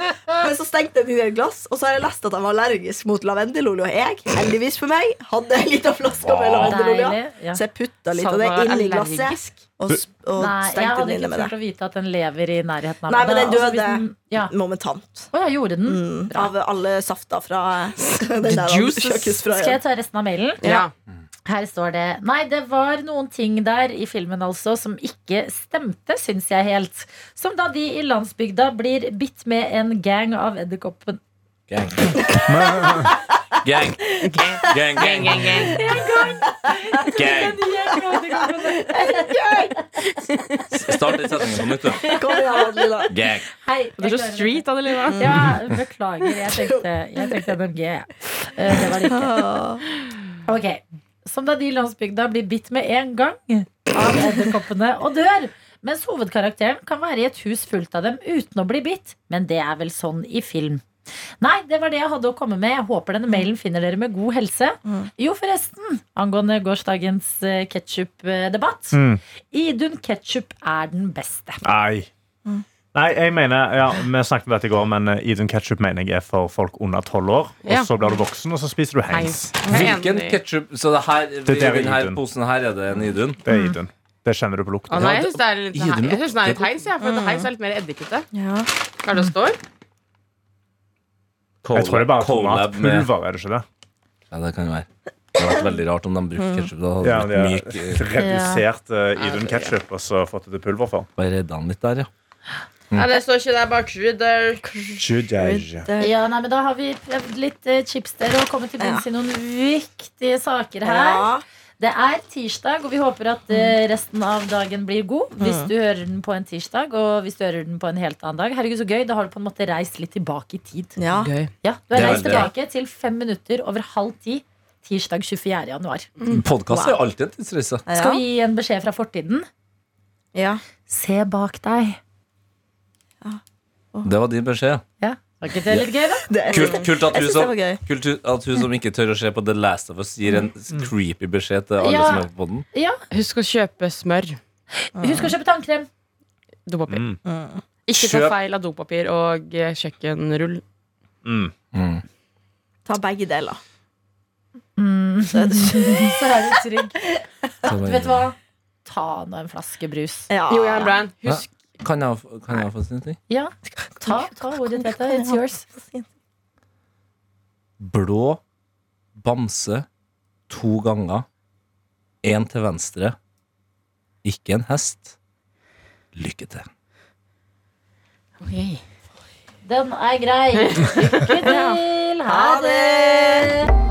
Men så stengte jeg den i et glass, og så har jeg lest at han var allergisk mot lavendelolje. Og jeg, heldigvis for meg, hadde en liten flaske med lavendelolje. Deilig. Ja. Så jeg putta litt Så av det han var inn i allergisk? glasset og, s- og Nei, jeg stengte hadde den ikke inne med turt det. å vite at den lever i nærheten av Nei, men den Altså, hvis døde. ja. Momentant. Å, jeg gjorde den. Mm, av alle safta fra den der juices. Skal kjøkkensprayen. jeg ta resten av mailen? Ja. Her står det Nei, det var noen ting der i filmen altså som ikke stemte, syns jeg helt. Som da de i landsbygda blir bitt med en gang av edderkoppen. Gang. Gang. Gang, gang, Gang, gang, gang. gang. Hei, Start den setningen på nytt. du. Kom igjen, Adelina. Gang. Du er så street, Adelina. Ja, beklager. Jeg tenkte, jeg tenkte NMG. jeg. Eh, Det var det ikke. Ok, Som da de i landsbygda blir bitt med en gang av edderkoppene og dør. Mens hovedkarakteren kan være i et hus fullt av dem uten å bli bitt. Men det er vel sånn i film. Nei, det var det jeg hadde å komme med. Jeg håper denne mailen finner dere med god helse. Jo, forresten, angående gårsdagens eh, ketsjup-debatt. Mm. Idun ketsjup er den beste. Nei. Nei, jeg mener, ja, Vi snakket om dette i går, men eh, Idun ketchup mener jeg er for folk under tolv år. Og Ja. så blir du voksen, og så spiser du hangs. Hvilken ketchup Så det her, Det der er i denne Idun. posen her er det en Idun? Det er Idun. Det kjenner du på Å lukten. nei, jeg syns det er litt, Gi jeg den synes det er litt lukter. heis. Ja, for mm. heis er litt mer eddikete. Ja. Er det det står? Jeg tror det er bare Collab med tomatpulver, er det ikke det? Ja, det kan jo være. Det hadde vært veldig rart om de Mm. brukte ketsjup. Da Ja, hadde de det har vært myk redusert eh, Idun ketchup og så fått det til pulver for. Bare redde han litt der, ja. Nei, det står ikke der bak krydder. Ja, nei, men Da har vi prøvd litt eh, chips dere og kommet til bunns i noen viktige saker her. Ja. Det er tirsdag, og vi håper at eh, resten av dagen blir god. Hvis du hører den på en tirsdag, og hvis du hører den på en helt annen dag. Herregud, så gøy. Da har du på en måte reist litt tilbake i tid. ja. Gøy. Ja, Du har Det er reist det. tilbake til fem minutter over halv ti tirsdag 24. januar. Mm. Podkast er alltid en tidsreise. Skal vi gi en beskjed fra fortiden? Ja. Se bak deg. Det var din beskjed. Ja, Var ikke det litt gøy, da? Det er- Kult, kult, at Jeg hun syns det som, var gøy. kult at hun som ikke tør å se på The Last of Us, gir en Mm. creepy beskjed til alle Ja. som er på den. Ja, Husk å kjøpe smør. Husk å kjøpe tannkrem. Dopapir. Mm. Ikke ta Kjøp- feil av dopapir og eh, kjøkkenrull. Mm. Ta begge deler. Så er du trygg. Vet du hva? Ta nå en flaske brus. Ja. Jo, Jan Brian, Hæ? husk Kan jeg, få- kan jeg få si en ting? Ja, ta, ta ordet, Tete. It's yours. Blå bamse to ganger. Én til venstre. Ikke en hest. Lykke til. Den er grei. Lykke til. Ha det.